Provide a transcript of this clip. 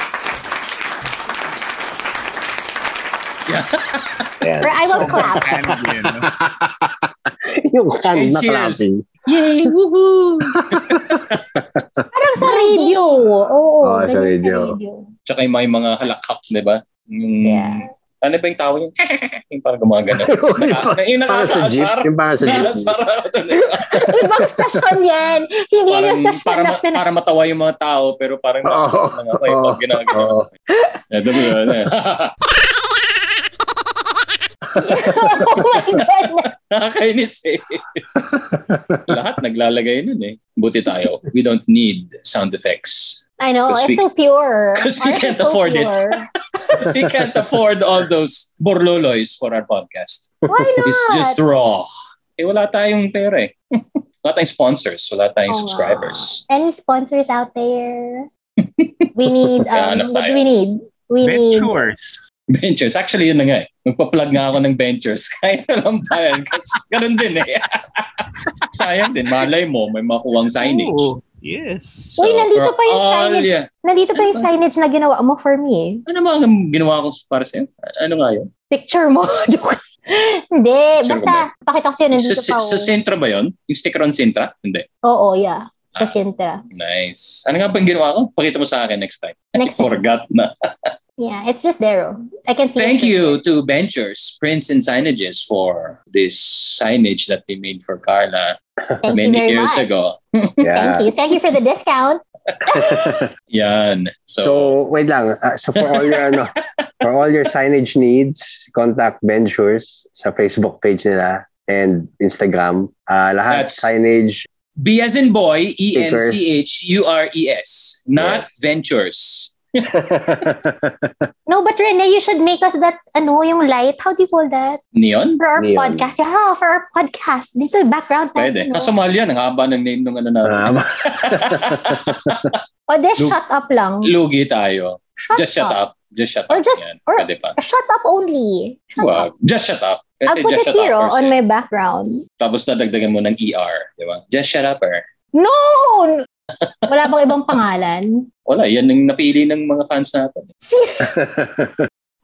Yeah. Ayan. Or I will clap. Ano yun, no? yung hand na Cheers. clapping. Yay! Woohoo! Parang sa radio. Oo, Oo, Ah, ganun sa radio. Tsaka yung mga, yung mga halakhak, di ba? Yung, Yeah. ano ba yung tawag yun? yung parang gumagano. yung pa- Yung para sa jeep. nakakaasar. Yung para sa jeep. Nakakaasar. Ibang station yan. Hindi parang, ah, yung station para, na ma- para matawa yung mga tao, pero parang Oo. nakasal lang ako eh, Oo. pag ginagawa. Oo. Ito mo yun. eh. ah. oh my God. Nakakainis eh. Lahat naglalagay nun eh. Buti tayo. We don't need sound effects. I know, 'Cause it's we- so pure. 'cause we Art is can't so afford it. pure. Because we can't afford all those borloloys for our podcast. Why not? It's just raw. Eh, wala tayong pera eh. Wala tayong sponsors. Wala tayong Oo. subscribers. Any sponsors out there? We need, Kaya hanap um, what do tayo. we need? We need, Ventures. Ventures. Actually, yun na nga eh. Magpa-plug nga ako ng ventures. Kahit alam pa yan. Kasi ganun din eh. Sayang din. Malay mo, may makuha ang signage. Oo. Oh, Yes. Uy, nandito for pa yung all- signage. yeah. nandito pa yung signage na ginawa mo for me eh. Ano ba ang ginawa ko para sa'yo? Ano nga yun? Picture mo. Joke. Hindi, Picture ko basta pakita ko sa'yo Sa, nandito sa, pa. sa oh. Sintra ba yun? Yung sticker on Sintra? Hindi. Oo, yeah. Ah. Sa Sintra. Nice. Ano nga bang ginawa ko? Pakita mo sa akin next time. Next time. Forgot na. Yeah, it's just there. oh. I can see. Thank it. you to Ventures, Prince and Signages for this signage that we made for Carla Thank you many very years much. ago. Yeah. Thank you. Thank you for the discount. Yan. So, So, wait lang. Ah, so, for all your, ano, for all your signage needs, contact Ventures sa Facebook page nila and Instagram. Ah, lahat That's- signage. B as in boy, E N Stickers. C H U R E S, not ventures. No, but Rene, you should make us that, ano, yung light. How do you call that? Neon? For our Neon. podcast. Yeah, for our podcast. Dito, background Pwede. natin. Kaso no? mahal yan. Ang haba ng name ng ano na. Ah, O, de, Look- Oh, shut up lang. Lugi tayo. Shut Just shut up. Just shut Or up. just- Yan. or- Pwede pa. Shut up only. Shut up. Wag. Just shut up. I'll put just a shut zero uppers on eh. my background. Tapos nadagdagan mo ng ER. Di ba? Just shut up. Er. No! Wala bang ibang pangalan? Wala. Yan ang napili ng mga fans natin.